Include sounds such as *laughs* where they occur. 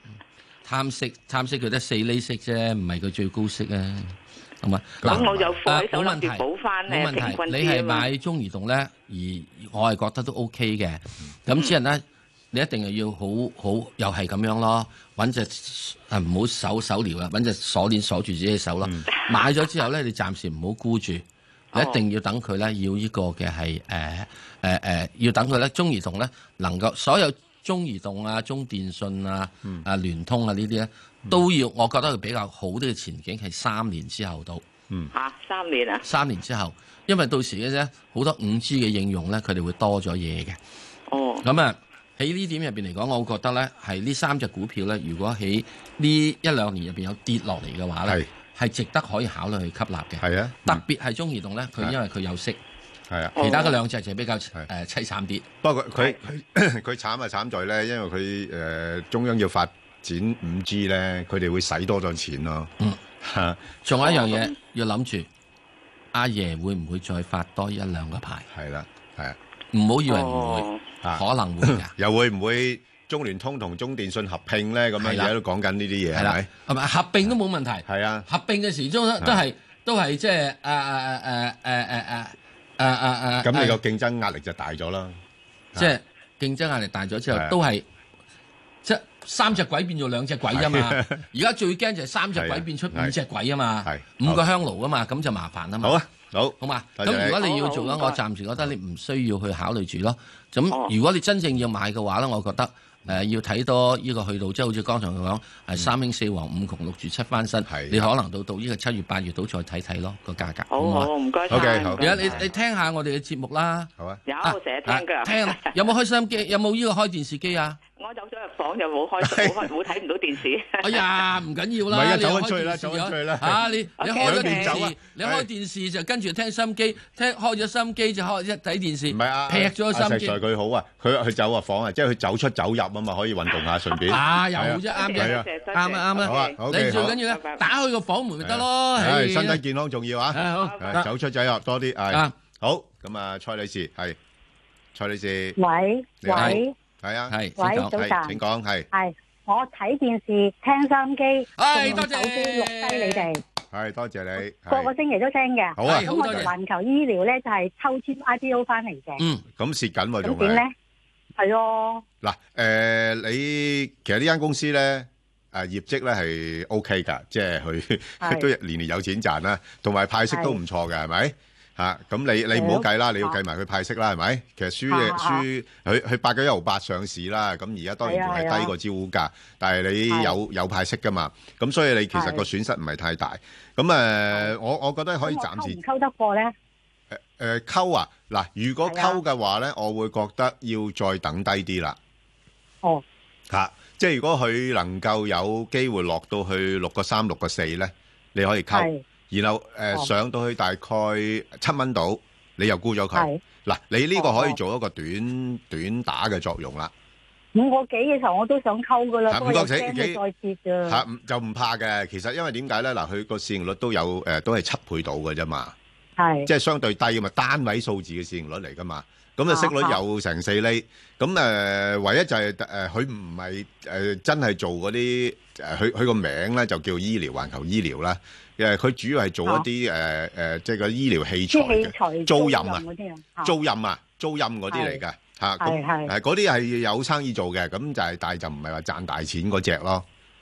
貪息貪息佢得四厘息啫，唔係佢最高息啊。咁啊，咁我有啊貨喺手冇問諗題住補翻冇誒問平題，均你啲啊係嘛。買中移動咧，而我係覺得都 OK 嘅。嗯咁只係咧，你一定係要好好又係咁樣咯，揾隻誒唔好手手撩啦，揾隻鎖鏈鎖住自己嘅手咯。嗯買咗之後咧，你暫時唔好沽住，你一哦定要等佢咧，要呢個嘅係誒誒誒，要等佢咧，中移動咧能夠所有中移動啊、中電信啊、啊聯通啊呢啲咧，都要我覺得佢比較好啲嘅前景係三年之後到。嚇三年啊！三年之後，因為到時嘅啫，好多五 G 嘅應用咧，佢哋會多咗嘢嘅。哦，咁啊，喺呢點入邊嚟講，我覺得咧係呢三隻股票咧，如果喺呢一兩年入邊有跌落嚟嘅話咧，係值得可以考慮去吸納嘅。係啊，特別係中移動咧，佢因為佢有息，係啊。其他嗰兩隻就比較誒係凄慘啲。不過佢-佢-佢慘就慘在呢，因為佢，呃，中央要發展 5G 呢，佢哋會使多咗錢咯。嗯。仲有一樣嘢哦要諗住，阿爺會唔會再發多一兩個牌？嚇，係啦，係啊。啊，唔好以為唔會，哦啊可能會 *laughs* 㗎。又會唔會中聯通同中電信合併呢？咁樣係啦。而家都講緊呢啲嘢，係啦，係咪合併都冇問題？係咪？係啊，合併嘅時鐘都都係都係即係啊誒誒誒誒誒誒誒啊誒誒誒，個咁你個競爭壓力就大咗啦。啊即係競爭壓力大咗之後啊係啊，都係即係三隻鬼變做兩隻鬼啊嘛！而家最驚就係三隻係鬼啊變出係五隻鬼啊嘛係，五個香爐啊嘛，咁就麻煩啊嘛。好啊，好。好嘛？多咁謝你如果你要做咧，好好我唔該暫時覺得你唔需要去考慮住咯。哦咁如果你真正要買嘅話咧，我覺得誒、嗯呃要睇多呢個去到，即係好似剛才佢講，係三興四黃五窮六住七翻身係，你可能到到呢個七月八月度再睇睇咯個價格。哦好嘛好唔該 OK，晒。好而唔該家晒你你聽下我哋嘅節目啦。好啊。有我成日聽啊㗎。聽有冇開收音機？有冇呢個開電視機 *laughs* 啊？我走咗入房 *laughs* 又冇開，冇開冇睇唔到電視。哎呀，唔緊要唔係啦，啊你走開緊出去電啦視走緊有出去啦啊，你你 OK，開咗兩邊走電啊視，你開係電視就跟住聽心機，聽開咗心機就開一睇電視，唔係啊，劈咗阿-心機。阿石Sir佢好啊，佢-佢走啊房啊，即係佢走出走入啊嘛，可以運動下，順便。啊，又好啫，啱係嘅啊， *laughs* 多謝啱啊啱好啊啊，好你嘅最好緊要拜咧拜，打開個房門咪得咯，係，係身體健康重要啊。啊好係，得走出走入多啲，係。啊，好，咁啊，蔡女士，係。蔡女士，喂你好喂，係啊，係喂先講早晨。係，請講，係，系我睇電視、聽收音機，唉仲用多謝手機錄低你哋，係，多謝你，個個星期都聽嘅。好啊係咁好我多哋謝，環球醫療咧就係抽籤 IPO 翻嚟嘅，嗯，係，咁蝕緊喎，仲係。咁點咧？係咯，嗱，誒，你-其實呢間公司呢，誒，業績呢係OK㗎，即係佢 *laughs* 係。都年年有錢賺啦，同埋派息都係。唔錯嘅，係咪？嚇，咁你-你唔好計啦，你要計埋佢派息啦，係咪？其實輸嘅-啊，啊，啊。輸-佢-佢891上市啦，咁而家當然係啊，仲係係啊。低過招股價，但係你係。有-有派息㗎嘛，咁所以你其實係。個損失唔係太大。咁，誒，我-我覺得可以咁我暫時溝唔溝得過咧？誒溝啊！嗱，如果係啊溝嘅話咧，我會覺得要再等低啲啦。哦，嚇、即係如果佢能夠有機會落到去六個三、六個四咧，你可以溝，係然後誒、呃哦上到去大概七蚊度，你又沽咗佢。係。嗱，你呢個哦可以做一個短短打嘅作用啦。五個幾嘅時候我都想溝噶啊啦，不過五個又幾驚幾佢再跌嚇、啊。唔就唔怕嘅。其實因為點解咧？嗱，佢個市盈率都有誒、呃都係七倍到嘅啫嘛。係即係相對低嘅嘛，單位數字嘅市盈率嚟噶嘛。咁啊，啊息率有成四厘。咁誒、呃唯一就係、誒，佢唔係誒真係做嗰啲誒，佢佢個名咧就叫醫療環球醫療啦。誒，佢主要係做一啲誒誒，即係個醫療器啲材哦器嘅材租賃啊嗰啲啊，租賃啊，租賃嗰啲嚟嘅嚇。咁呃係係誒嗰啲係有生意做嘅，咁就係但係就唔係話賺大錢嗰只咯，